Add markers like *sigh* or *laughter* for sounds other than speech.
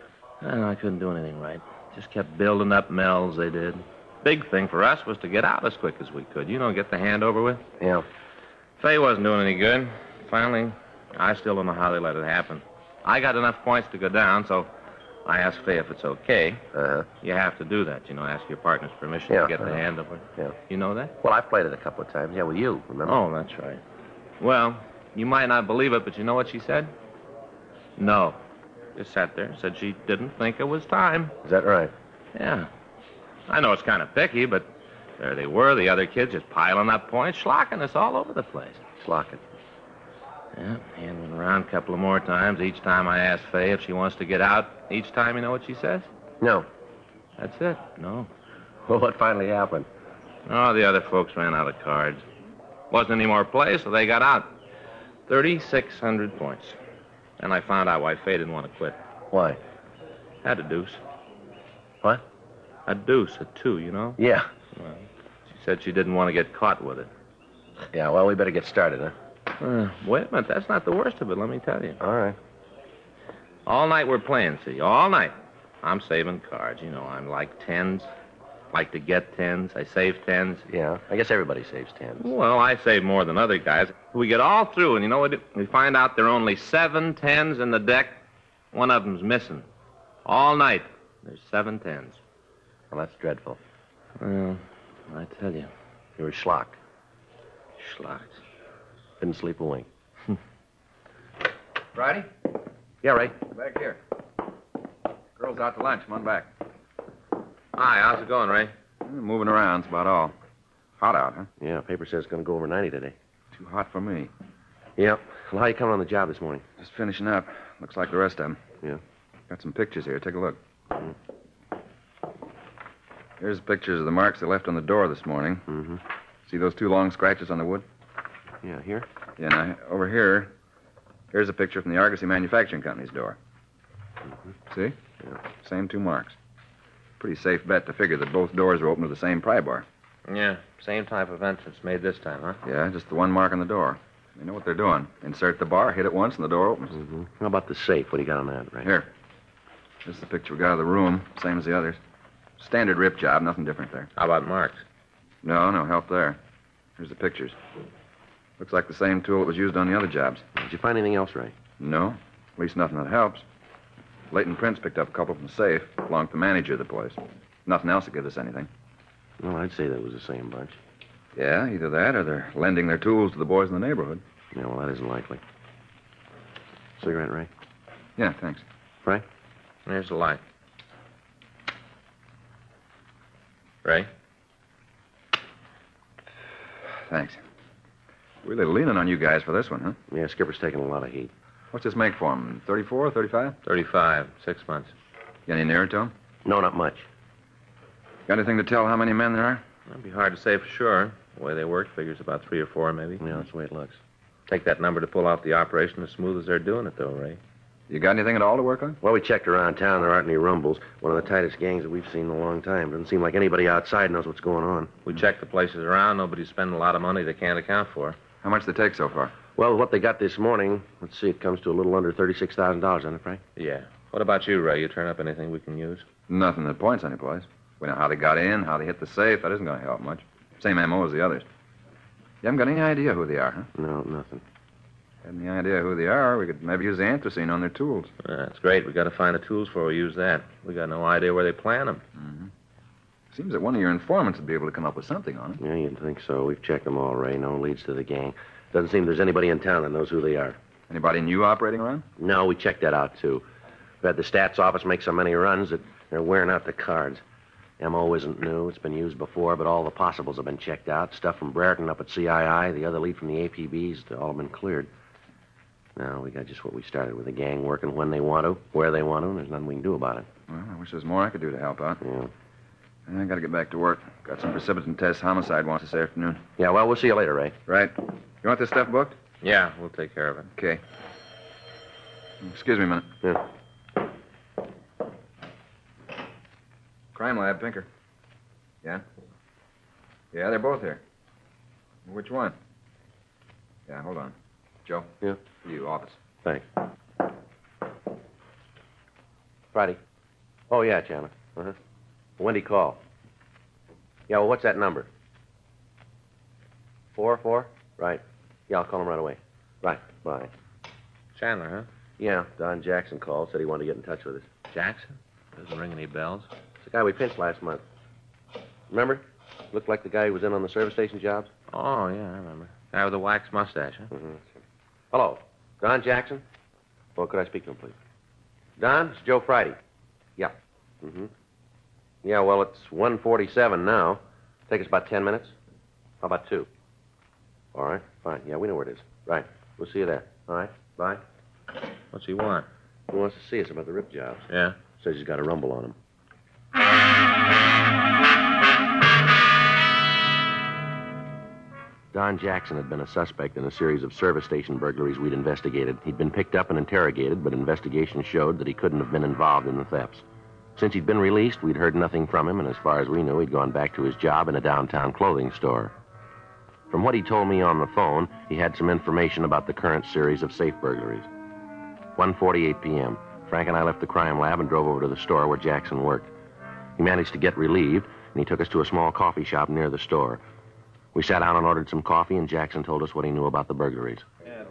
I don't know, I couldn't do anything right. Just kept building up melds, they did. Big thing for us was to get out as quick as we could. You know, get the hand over with. Yeah. Fay wasn't doing any good. Finally, I still don't know how they let it happen. I got enough points to go down, so I asked Fay if it's okay. Uh-huh. You have to do that, you know, ask your partner's permission Yeah, uh-huh. to get I the know. hand over. Yeah. You know that? Well, I've played it a couple of times. Yeah, with you, remember? Oh, that's right. Well, you might not believe it, but you know what she said? No. Just sat there, said she didn't think it was time. Is that right? Yeah. I know it's kind of picky, but there they were, the other kids just piling up points, schlocking us all over the place. Schlock it. Yeah, hand went around a couple of more times. Each time I asked Fay if she wants to get out, each time you know what she says? No. That's it. No. *laughs* Well, what finally happened? Oh, the other folks ran out of cards. Wasn't any more play, so they got out. 3,600 points. And I found out why Fay didn't want to quit. Why? Had a deuce. What? A deuce, a two, you know? Yeah. She said she didn't want to get caught with it. Yeah, well, we better get started, huh? Uh, wait a minute, that's not the worst of it, let me tell you. All right. All night we're playing, see? All night. I'm saving cards, you know. I'm like tens. Like to get tens. I save tens. Yeah. I guess everybody saves ten. Well, I save more than other guys. We get all through, and you know what? We find out there are only seven tens in the deck. One of them's missing. All night, there's seven tens. Well, that's dreadful. Well, I tell you, You were schlock. schlocked. Didn't sleep a wink. Friday, Yeah, right. back here. Girl's out to lunch. Come on back. Hi, how's it going, Ray? Mm, Moving around's about all. Hot out, huh? Yeah, paper says it's going to go over 90 today. Too hot for me. Yeah. Well, how you coming on the job this morning? Just finishing up. Looks like the rest of them. Yeah. Mm-hmm. Got some pictures here. Take a look. Here's pictures of the marks they left on the door this morning. Mm-hmm. See those two long scratches on the wood? Yeah, here. Yeah, now, over here, here's a picture from the Argosy Manufacturing Company's door. See? Mm-hmm. Yeah. Same two marks. Pretty safe bet to figure that both doors were open to the same pry bar. Yeah, same type of entrance made this time, huh? Yeah, just the one mark on the door. They know what they're doing. Insert the bar, hit it once, and the door opens. Mm-hmm. How about the safe? What do you got on that, right? Here. This is the picture we got of the room, same as the others. Standard rip job, nothing different there. How about Mark's? No, no help there. Here's the pictures. Looks like the same tool that was used on the other jobs. Did you find anything else, Ray? No, at least nothing that helps. Leighton Prince picked up a couple from the safe, belonged to the manager of the place. Nothing else to give us anything. Well, I'd say that was the same bunch. Yeah, either that or they're lending their tools to the boys in the neighborhood. Yeah, well, that isn't likely. Cigarette, Ray? Yeah, thanks. Here's the light. Ray? Thanks. Really leaning on you guys for this one, huh? Yeah, Skipper's taking a lot of heat. What's this make for him? 34, 35? 35, six months. You any nearer to him? No, not much. Got anything to tell how many men there are? That'd be hard to say for sure. The way they work figures about three or four, maybe. Yeah, that's the way it looks. Take that number to pull off the operation as smooth as they're doing it, though, Ray. You got anything at all to work on? Well, we checked around town. There aren't any rumbles. One of the tightest gangs that we've seen in a long time. Doesn't seem like anybody outside knows what's going on. We Hmm. checked the places around. Nobody's spending a lot of money they can't account for. How much they take so far? Well, what they got this morning, let's see, it comes to a little under $36,000, doesn't it, Frank? Yeah. What about you, Ray? You turn up anything we can use? Nothing that points anyplace. We know how they got in, how they hit the safe. That isn't going to help much. Same MO as the others. You haven't got any idea who they are, huh? No, nothing. Had any idea who they are, we could maybe use the anthracene on their tools. Uh, that's great. We got to find the tools for we use that. We got no idea where they plan them. Seems that one of your informants would be able to come up with something on it. Yeah, you'd think so. We've checked them all, Ray. No leads to the gang. Doesn't seem there's anybody in town that knows who they are. Anybody new operating around? No, we checked that out, too. We had the stats office make so many runs that they're wearing out the cards. MO isn't new. It's been used before, but all the possibles have been checked out. Stuff from Brereton up at CII, the other lead from the APBs, they all have been cleared. Now, we got just what we started with the gang working when they want to, where they want to, and there's nothing we can do about it. Well, I wish there was more I could do to help out. Yeah. I got to get back to work. Got some precipitant test homicide wants this afternoon. Yeah, well, we'll see you later, Ray. Right. You want this stuff booked? Yeah, we'll take care of it. Okay. Excuse me a minute. Yeah. Crime lab, Pinker. Yeah? Yeah, they're both here. Which one? Yeah, hold on. Joe? Yeah. You, office. Thanks. Friday. Oh, yeah, Chandler. Uh-huh. When'd he call? Yeah, well, what's that number? Four, four? Right. Yeah, I'll call him right away. Right. Bye. Chandler, Yeah, Don Jackson called, said he wanted to get in touch with us. huh? Jackson? Doesn't ring any bells. It's the guy we pinched last month. Remember? Looked like the guy who was in on the service station jobs. Oh, yeah, I remember. Guy with the wax mustache, huh? Mm-hmm. Hello, Don Jackson? Well, could I speak to him, please? Don, it's Joe Friday. Yeah. Mm-hmm. Yeah, well, it's 147 now. Take us about 10 minutes. How about two? All right, fine. Yeah, we know where it is. Right. We'll see you there. All right, bye. What's he want? He wants to see us about the rip jobs. Yeah. Says he's got a rumble on him. Uh-huh. Don Jackson had been a suspect in a series of service station burglaries we'd investigated. He'd been picked up and interrogated, but investigation showed that he couldn't have been involved in the thefts. Since he'd been released, we'd heard nothing from him, and as far as we knew, he'd gone back to his job in a downtown clothing store. From what he told me on the phone, he had some information about the current series of safe burglaries. 1:48 p.m. Frank and I left the crime lab and drove over to the store where Jackson worked. He managed to get relieved, and he took us to a small coffee shop near the store. We sat down and ordered some coffee, and Jackson told us what he knew about the burglaries.